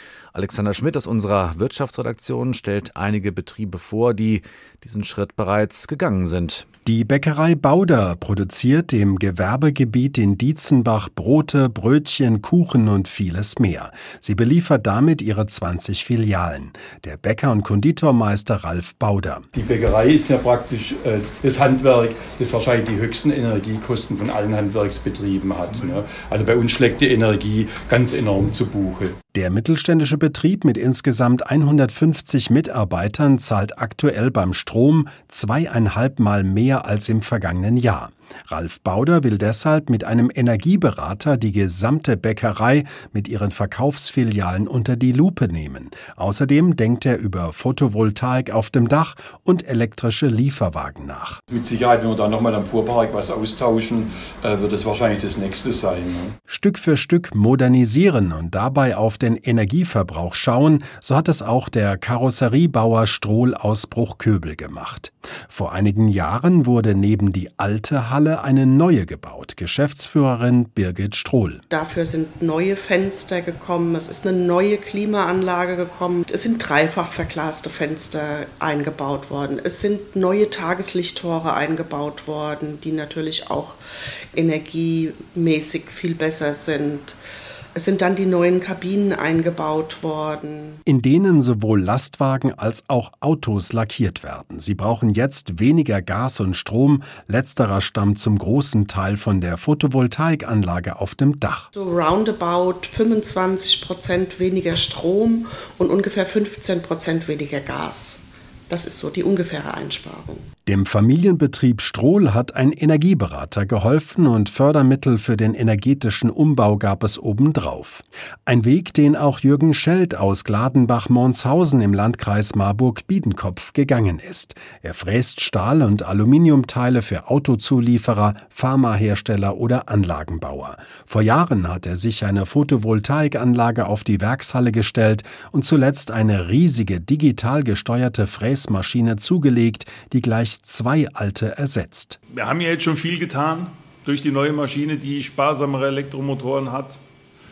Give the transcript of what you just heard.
Alexander Schmidt aus unserer Wirtschaftsredaktion stellt einige Betriebe vor, die diesen Schritt bereits gegangen sind. Die Bäckerei Bauder produziert im Gewerbegebiet in Dietzenbach Brote, Brötchen, Kuchen und vieles mehr. Sie beliefert damit ihre 20 Filialen. Der Bäcker und Konditormeister Ralf Bauder. Die Bäckerei ist ja praktisch äh, das Handwerk, das wahrscheinlich die höchsten Energiekosten von allen Handwerksbetrieben hat. Ne? Also bei uns schlägt die Energie ganz enorm zu Buche. Der mittelständische Betrieb mit insgesamt 150 Mitarbeitern zahlt aktuell beim Strom zweieinhalb Mal mehr als im vergangenen Jahr. Ralf Bauder will deshalb mit einem Energieberater die gesamte Bäckerei mit ihren Verkaufsfilialen unter die Lupe nehmen. Außerdem denkt er über Photovoltaik auf dem Dach und elektrische Lieferwagen nach. Mit Sicherheit, wenn wir da nochmal am Fuhrpark was austauschen, äh, wird es wahrscheinlich das nächste sein. Ne? Stück für Stück modernisieren und dabei auf den Energieverbrauch schauen, so hat es auch der Karosseriebauer Strohl aus Bruchköbel gemacht. Vor einigen Jahren wurde neben die alte Halle Halle eine neue gebaut. Geschäftsführerin Birgit Strohl. Dafür sind neue Fenster gekommen, es ist eine neue Klimaanlage gekommen, es sind dreifach verglaste Fenster eingebaut worden, es sind neue Tageslichttore eingebaut worden, die natürlich auch energiemäßig viel besser sind. Es sind dann die neuen Kabinen eingebaut worden. In denen sowohl Lastwagen als auch Autos lackiert werden. Sie brauchen jetzt weniger Gas und Strom. Letzterer stammt zum großen Teil von der Photovoltaikanlage auf dem Dach. So roundabout 25 Prozent weniger Strom und ungefähr 15 Prozent weniger Gas. Das ist so die ungefähre Einsparung. Dem Familienbetrieb Strohl hat ein Energieberater geholfen und Fördermittel für den energetischen Umbau gab es obendrauf. Ein Weg, den auch Jürgen Scheld aus Gladenbach-Monshausen im Landkreis Marburg-Biedenkopf gegangen ist. Er fräst Stahl- und Aluminiumteile für Autozulieferer, Pharmahersteller oder Anlagenbauer. Vor Jahren hat er sich eine Photovoltaikanlage auf die Werkshalle gestellt und zuletzt eine riesige digital gesteuerte Fräsmaschine zugelegt, die gleich zwei alte ersetzt. Wir haben ja jetzt schon viel getan durch die neue Maschine, die sparsamere Elektromotoren hat.